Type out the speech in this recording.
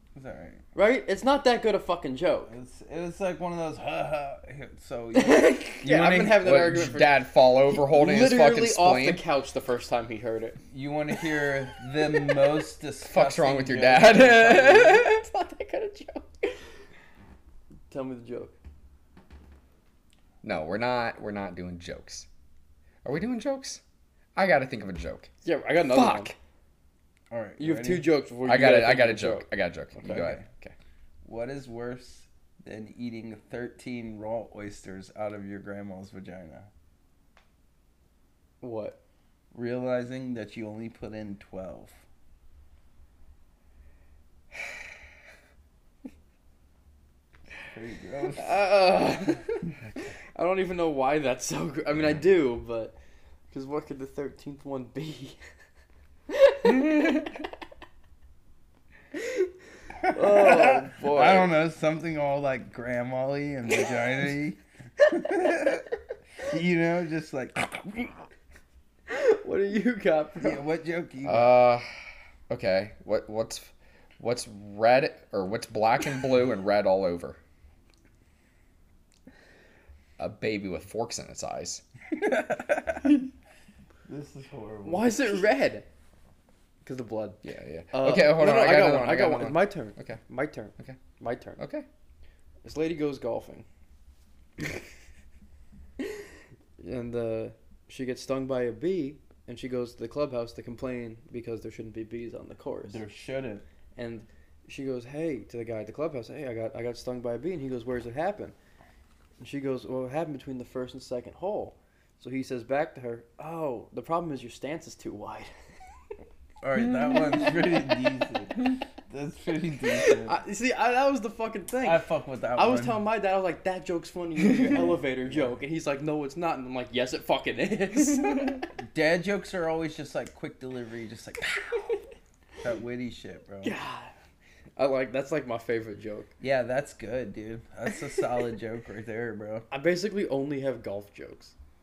It's all right. Right? It's not that good a fucking joke. It's it's like one of those ha ha. So yeah, I've wanna- been having that What, argument for dad fall over holding his fucking literally off the spleen. couch the first time he heard it. you want to hear the most disgusting. Fuck's wrong with your joke dad? you can find. it's not that kind of joke. Tell me the joke. No, we're not. We're not doing jokes. Are we doing jokes? I gotta think of a joke. Yeah, I got another one. Fuck. All right. You have ready? two jokes before you I got gotta it. I think got of a joke. I got a joke. You go ahead. Okay. What is worse than eating 13 raw oysters out of your grandma's vagina? What? Realizing that you only put in 12. Pretty gross. Uh, I don't even know why that's so. Gr- I mean, I do, but because what could the thirteenth one be? oh boy! I don't know, something all like grandma and vagina You know, just like. What do you got? Bro? Yeah, what joke you got? Uh, okay. What what's what's red or what's black and blue and red all over? A baby with forks in its eyes. This is horrible. Why is it red? Because the blood. Yeah, yeah. Uh, okay, hold no, on. no, I, got another one. I got one. another It's my turn. Okay. My turn. Okay. My turn. Okay. This lady goes golfing. and uh, she gets stung by a bee, and she goes to the clubhouse to complain because there shouldn't be bees on the course. There shouldn't. And she goes, "Hey," to the guy at the clubhouse. "Hey, I got I got stung by a bee." And he goes, "Where's it happen?" And she goes, "Well, it happened between the first and second hole." So he says back to her, "Oh, the problem is your stance is too wide." Alright, that one's pretty decent. That's pretty decent. I, see, I, that was the fucking thing. I fuck with that I one. was telling my dad, I was like, that joke's funny, your elevator joke. And he's like, no, it's not. And I'm like, yes, it fucking is. Dad jokes are always just like quick delivery, just like pow. that witty shit, bro. Yeah. God. I like, that's like my favorite joke. that's good, dude. That's a solid joke right there, bro. I basically only have golf jokes.